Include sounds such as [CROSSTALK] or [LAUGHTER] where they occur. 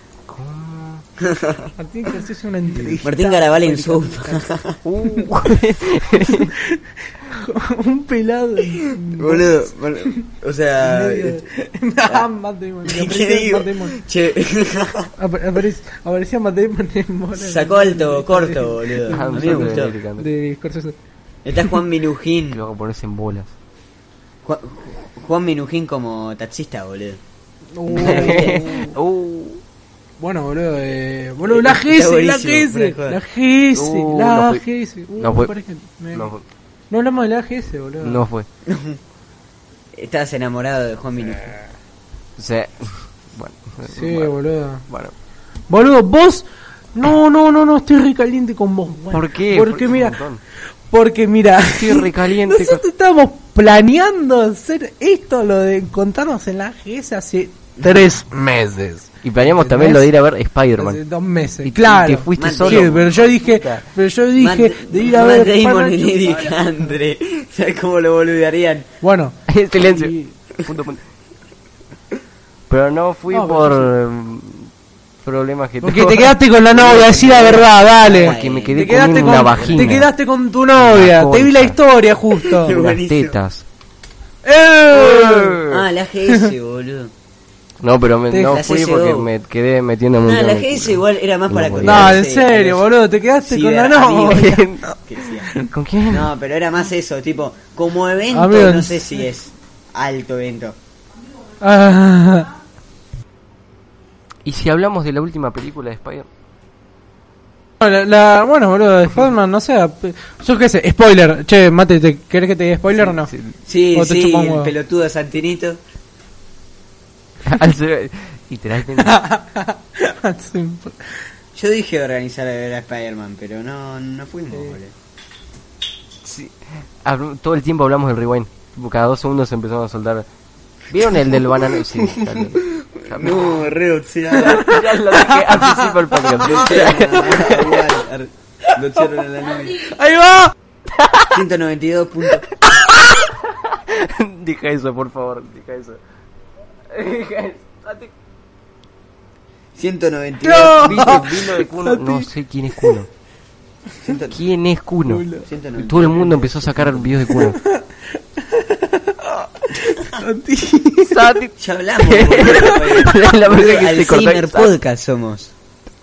Martín Scorsese una entrevista. Martín Garabal en South Uh. [LAUGHS] un pelado. [LAUGHS] [LAUGHS] Boludo, bol- o sea. eh, Ah, Matt Damon. [LAUGHS] ¿Qué Aparecía digo? Matt Damon. Che, [LAUGHS] Apare- aparec- Aparecía Matt Damon en Mola. sacó alto corto, boludo. Ah, A Adam mí me Sandler de gustó. Eric Andre. De Scorsese. Está Juan Que Minujín. luego ponerse en [LAUGHS] bolas. Juan, Juan Minujín como taxista, boludo. [LAUGHS] Uh, [LAUGHS] Bueno, boludo, eh, boludo, la Está GS, la buenísimo, fuera de GS, joda. la GS, Uh, la no fue- GS. Uh, no fue- parece que me- no, fue- no hablamos de la GS, boludo. no fue. Estabas enamorado de Juan Minujín. Ah. O sea, [LAUGHS] bueno. Sí, bueno, boludo. bueno. Boludo, vos. No, no, no, no, estoy recaliente con vos. bueno. ¿Por qué? Porque Un mira, montón. porque mira. Estoy recaliente con- [LAUGHS] Nosotros estábamos planeando hacer esto, lo de encontrarnos en la GS hace tres meses. Y planeamos también lo de ir a ver Spider-Man. Hace dos meses. Y- y claro. que fuiste Man, solo. Sí, pero yo dije, pero yo dije Matt- de ir a Matt ver Damon y Spider-Man. Lady Andre. ¿Sabes cómo lo boludearían? Bueno, [LAUGHS] Silencio. Y- Punto, punto. Pero no fui No, pero por em, problemas que porque tuvo. te [LAUGHS] quedaste con la novia, decí la verdad, dale. Porque me Te quedé Te con quedaste una con, vagina. te quedaste con tu novia, Una te vi la concha. historia [LAUGHS] justo. con las Buenísimo. tetas. ¡Eh! Ah, la GS, boludo. No, pero me- Te- no la fui CSGO. porque me quedé metiendo No, mucho. Ah, la en el GS culo. igual era más para No, No, contarse en serio, a los boludo, te quedaste con la ciberamigos. novia. [LAUGHS] que decían. ¿Con quién? No, pero era más eso, tipo, como evento, Amigo, no sé si es alto evento. Ah, Y si hablamos de la última película de Spider-Man. [LAUGHS] la- la- bueno, boludo, Spider-Man, no sé. Yo qué sé, spoiler. Che, mate, ¿te, ¿querés que te diga spoiler o no? Sí, [LAUGHS] Sí, O te sí, chupa un el huevo. pelotudo Santinito. al ser- Literalmente. [LAUGHS] Sí. Yo dije organizar a ver a Spider-Man, pero no, no fuimos, boludo. sí. Habl- Todo el tiempo hablamos del rewind. Tipo, Cada dos segundos empezamos a soltar. ¿Vieron el del banano? Sí, [LAUGHS] dale. [LAUGHS] No, re [LAUGHS] oxidado. Ya lo dije al principio del podcast. [LAUGHS] er, Lo echaron a la novia. ¡Ahí va! 192 puntos. Deja eso, por favor, deja eso. [LAUGHS] Deja eso. Date- 192. ¡No! [LAUGHS] ¿Viste Vino de Kuno? No sé quién es Kuno. ciento- ¿Quién es Kuno? Ciento Y noventa Todo el mundo empezó a sacar videos de [LAUGHS] Kuno. Sati. Ya hablamos, boludo. [LAUGHS] La verdad que se cortó. Ah. Alzheimer Podcast somos.